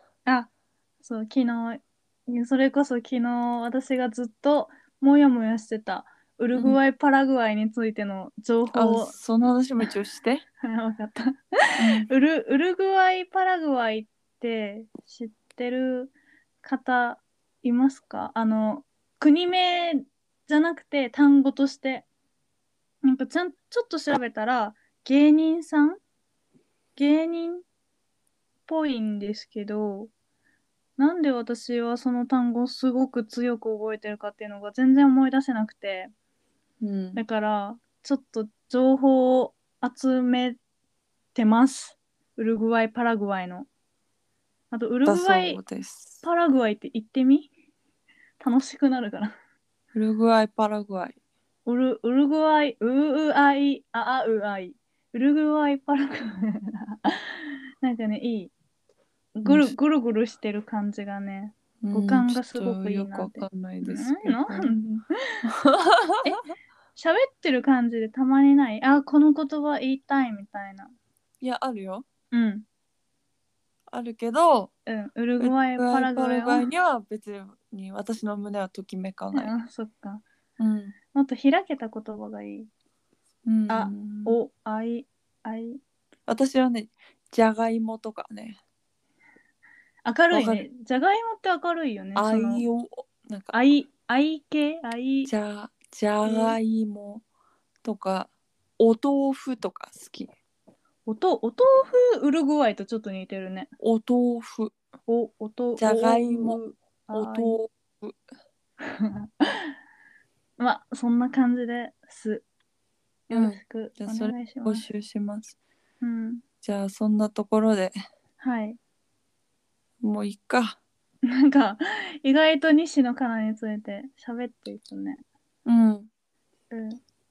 あそう昨日それこそ昨日私がずっとモヤモヤしてたウルグアイ・パラグアイについての情報を、あその話も一応して、 分かったウルウルグアイ・パラグアイって知ってる方いますかあの国名じゃなくて単語としてなんかちゃんちょっと調べたら芸人さん芸人っぽいんですけどなんで私はその単語をすごく強く覚えてるかっていうのが全然思い出せなくてうんだからちょっと情報を集めてますウルグアイパラグアイのあとウルだグそアイうですパラグアイって行ってみ楽しくなるかなウルグアイパラグアイウルウルグアイウウアイアアウアイウルグアイパラグアイ なんかねいいぐるぐるぐるしてる感じがねうん五感がすごくいいなってちょっとよくわかんないですうけんど なん喋ってる感じでたまにないあこの言葉言いたいみたいないやあるようんあるけどうんウルグアイパラグアイウルグアイはには別に私の胸はときめかない、あそっかうんもっと開けた言葉がいいうん、あおあいあい私はねじゃがいもとかね明るいわかねるじゃがいもって明るいよねあそのいをなんかあいあい系あいじゃじゃがいもとかお豆腐とか好きおとお豆腐ウルグアイとちょっと似てるねお豆腐おおとじゃがいもおお豆とまあそんな感じですうよんろしくじゃあお願いし募ます、集しますうんじゃあそんなところではいもういっかなんか意外と西野カナについて喋っていくね。うんうん。